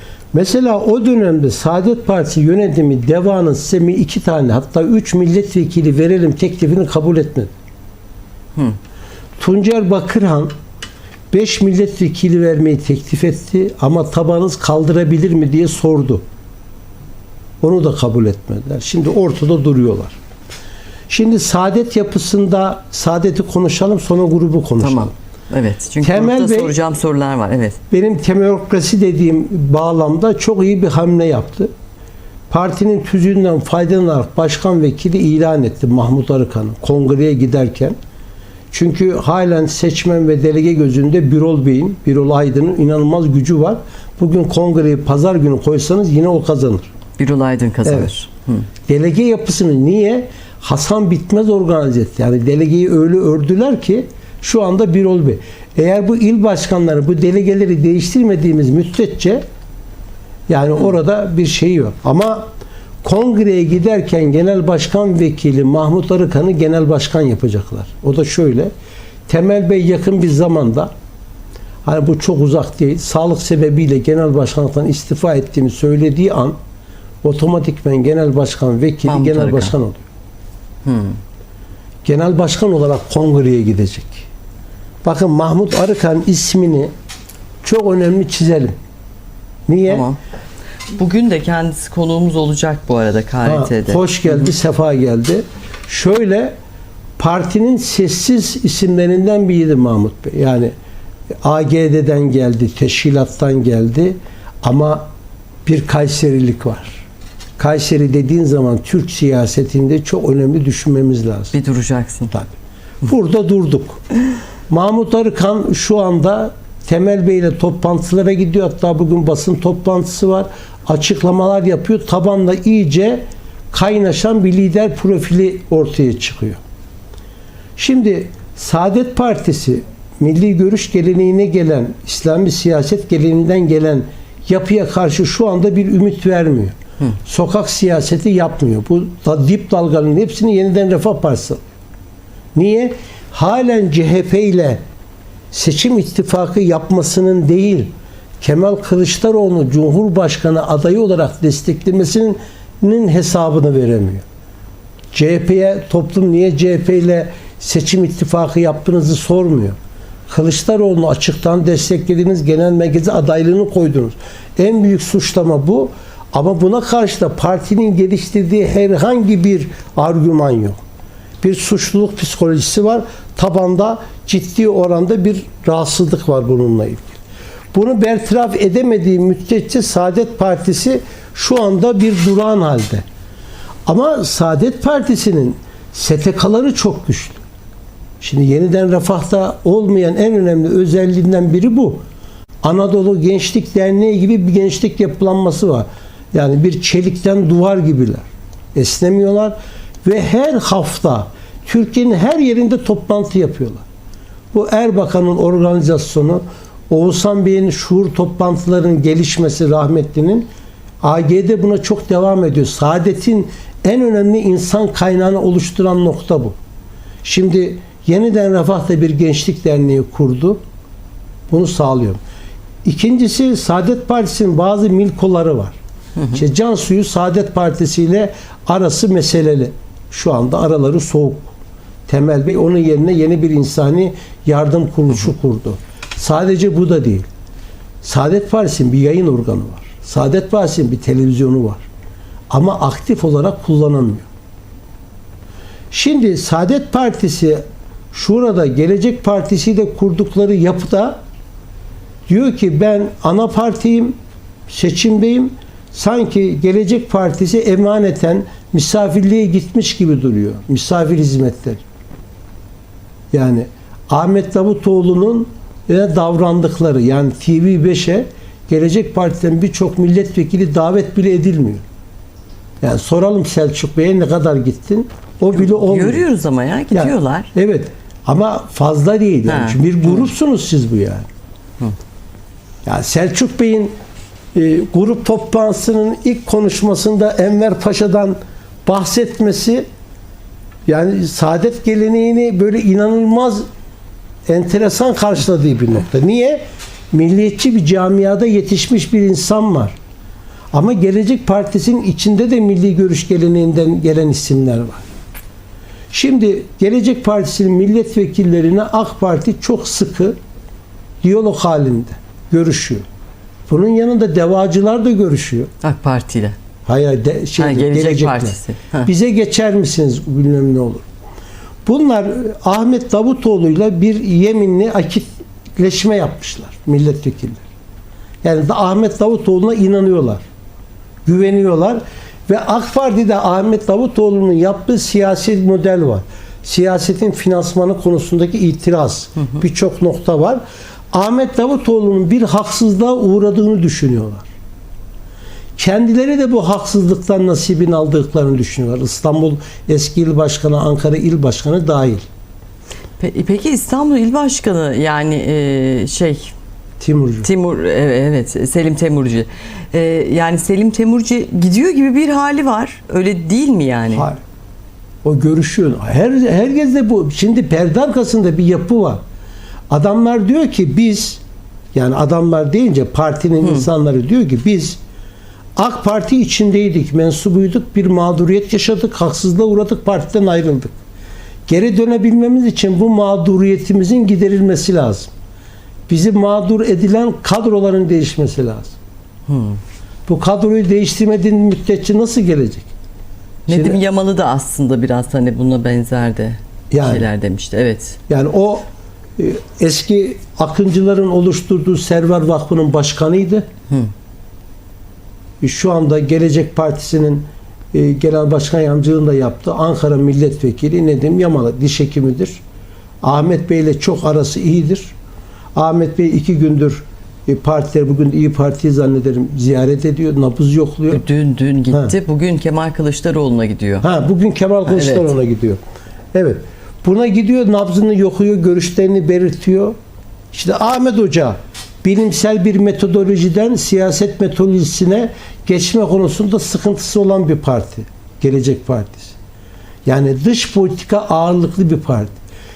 Mesela o dönemde Saadet Partisi yönetimi Deva'nın size iki tane hatta üç milletvekili verelim teklifini kabul etmedi. Tuncer Bakırhan 5 milletvekili vermeyi teklif etti ama tabanınız kaldırabilir mi diye sordu. Onu da kabul etmediler. Şimdi ortada duruyorlar. Şimdi saadet yapısında saadeti konuşalım sonra grubu konuşalım. Tamam. Evet. Çünkü Temel Bey- soracağım sorular var. Evet. Benim temerokrasi dediğim bağlamda çok iyi bir hamle yaptı. Partinin tüzüğünden faydalanarak başkan vekili ilan etti Mahmut Arıkan'ı kongreye giderken. Çünkü halen seçmen ve delege gözünde Birol Bey'in, Birol Aydın'ın inanılmaz gücü var. Bugün kongreyi pazar günü koysanız yine o kazanır. Birol Aydın kazanır. Hı. Delege yapısını niye? Hasan Bitmez organize etti. Yani delegeyi öyle ördüler ki şu anda Birol Bey. Eğer bu il başkanları bu delegeleri değiştirmediğimiz müddetçe yani orada bir şey yok. Ama kongreye giderken genel başkan vekili Mahmut Arıkan'ı genel başkan yapacaklar. O da şöyle. Temel Bey yakın bir zamanda hani bu çok uzak değil. Sağlık sebebiyle genel başkanlıktan istifa ettiğini söylediği an otomatikmen genel başkan vekili Mahmut genel Arıkan. başkan oluyor. Genel başkan olarak kongreye gidecek. Bakın Mahmut Arıkan ismini çok önemli çizelim. Niye? Tamam. Bugün de kendisi konuğumuz olacak bu arada Ha, KRT'de. hoş geldi, sefa geldi. Şöyle partinin sessiz isimlerinden biriydi Mahmut Bey. Yani AGD'den geldi, teşkilattan geldi ama bir Kayserilik var. Kayseri dediğin zaman Türk siyasetinde çok önemli düşünmemiz lazım. Bir duracaksın. Tabii. Burada durduk. Mahmut Arıkan şu anda Temel Bey ile toplantılara gidiyor. Hatta bugün basın toplantısı var. Açıklamalar yapıyor. Tabanla iyice kaynaşan bir lider profili ortaya çıkıyor. Şimdi Saadet Partisi milli görüş geleneğine gelen, İslami siyaset geleneğinden gelen yapıya karşı şu anda bir ümit vermiyor. Sokak siyaseti yapmıyor. Bu da dip dalganın hepsini yeniden Refah Partisi. Niye? Halen CHP ile seçim ittifakı yapmasının değil, Kemal Kılıçdaroğlu Cumhurbaşkanı adayı olarak desteklemesinin hesabını veremiyor. CHP'ye toplum niye CHP ile seçim ittifakı yaptığınızı sormuyor. Kılıçdaroğlu'nu açıktan desteklediğiniz genel merkeze adaylığını koydunuz. En büyük suçlama bu. Ama buna karşı da partinin geliştirdiği herhangi bir argüman yok. Bir suçluluk psikolojisi var. Tabanda ciddi oranda bir rahatsızlık var bununla ilgili. Bunu bertaraf edemediği müddetçe Saadet Partisi şu anda bir durağan halde. Ama Saadet Partisi'nin STK'ları çok güçlü. Şimdi yeniden refahta olmayan en önemli özelliğinden biri bu. Anadolu Gençlik Derneği gibi bir gençlik yapılanması var. Yani bir çelikten duvar gibiler. Esnemiyorlar ve her hafta Türkiye'nin her yerinde toplantı yapıyorlar. Bu Erbakan'ın organizasyonu, Oğuzhan Bey'in şuur toplantılarının gelişmesi rahmetlinin AGD buna çok devam ediyor. Saadet'in en önemli insan kaynağını oluşturan nokta bu. Şimdi yeniden Refah'ta bir gençlik derneği kurdu. Bunu sağlıyor. İkincisi Saadet Partisi'nin bazı milkoları var. İşte Cansu'yu Saadet Partisi ile arası meseleli. Şu anda araları soğuk. Temel Bey onun yerine yeni bir insani yardım kuruluşu kurdu. Sadece bu da değil. Saadet Partisi'nin bir yayın organı var. Saadet Partisi'nin bir televizyonu var. Ama aktif olarak kullanılmıyor. Şimdi Saadet Partisi şurada Gelecek Partisi ile kurdukları yapıda diyor ki ben ana partiyim, seçimdeyim. Sanki Gelecek Partisi emaneten misafirliğe gitmiş gibi duruyor. Misafir hizmetleri. Yani Ahmet Davutoğlu'nun e, davrandıkları yani TV5'e Gelecek Parti'den birçok milletvekili davet bile edilmiyor. Yani soralım Selçuk Bey'e ne kadar gittin? O bile olmuyor. Görüyoruz ama ya gidiyorlar. Yani, evet. Ama fazla değil. Yani. Ha, Çünkü bir grupsunuz siz bu yani. Yani Selçuk Bey'in e, grup toplantısının ilk konuşmasında Enver Paşa'dan bahsetmesi Yani saadet geleneğini böyle inanılmaz enteresan karşıladığı bir nokta. Niye? Milliyetçi bir camiada yetişmiş bir insan var. Ama Gelecek Partisi'nin içinde de milli görüş geleneğinden gelen isimler var. Şimdi Gelecek Partisi'nin milletvekillerine AK Parti çok sıkı diyalog halinde görüşüyor. Bunun yanında devacılar da görüşüyor. AK Parti ile. Hayır, de, şey, Ha, Gelecek gelecekler. Partisi. Ha. Bize geçer misiniz bilmem ne olur. Bunlar Ahmet Davutoğlu'yla bir yeminli akitleşme yapmışlar milletvekilleri. Yani da Ahmet Davutoğlu'na inanıyorlar. Güveniyorlar ve AK Parti'de Ahmet Davutoğlu'nun yaptığı siyasi model var. Siyasetin finansmanı konusundaki itiraz. Birçok nokta var. Ahmet Davutoğlu'nun bir haksızlığa uğradığını düşünüyorlar. Kendileri de bu haksızlıktan nasibini aldıklarını düşünüyorlar. İstanbul eski il başkanı, Ankara il başkanı dahil. Pe- Peki İstanbul İl Başkanı yani e, şey Timurcu. Timur e- evet Selim Temurcu. E, yani Selim Temurcu gidiyor gibi bir hali var. Öyle değil mi yani? Hayır. O görüşüyor. Her herkes de bu. Şimdi perde arkasında bir yapı var. Adamlar diyor ki biz yani adamlar deyince partinin insanları diyor ki biz AK Parti içindeydik, mensubuyduk, bir mağduriyet yaşadık, haksızlığa uğradık, partiden ayrıldık. Geri dönebilmemiz için bu mağduriyetimizin giderilmesi lazım. Bizi mağdur edilen kadroların değişmesi lazım. Bu kadroyu değiştirmediğin müddetçe nasıl gelecek? Nedim Şimdi- Yamalı da aslında biraz hani buna benzer Yani. şeyler demişti. Evet. Yani o eski akıncıların oluşturduğu Server Vakfı'nın başkanıydı. E, Şu anda Gelecek Partisi'nin e, genel başkan yardımcılığını da yaptı. Ankara Milletvekili Nedim Yamalı diş hekimidir. Ahmet Bey ile çok arası iyidir. Ahmet Bey iki gündür e, partiler bugün İyi Parti'yi zannederim ziyaret ediyor. Nabız yokluyor. Dün dün gitti. Ha. Bugün Kemal Kılıçdaroğlu'na gidiyor. Ha bugün Kemal Kılıçdaroğlu'na gidiyor. Evet. Buna gidiyor, nabzını yokuyor, görüşlerini belirtiyor. İşte Ahmet Hoca bilimsel bir metodolojiden siyaset metodolojisine geçme konusunda sıkıntısı olan bir parti. Gelecek Partisi. Yani dış politika ağırlıklı bir parti.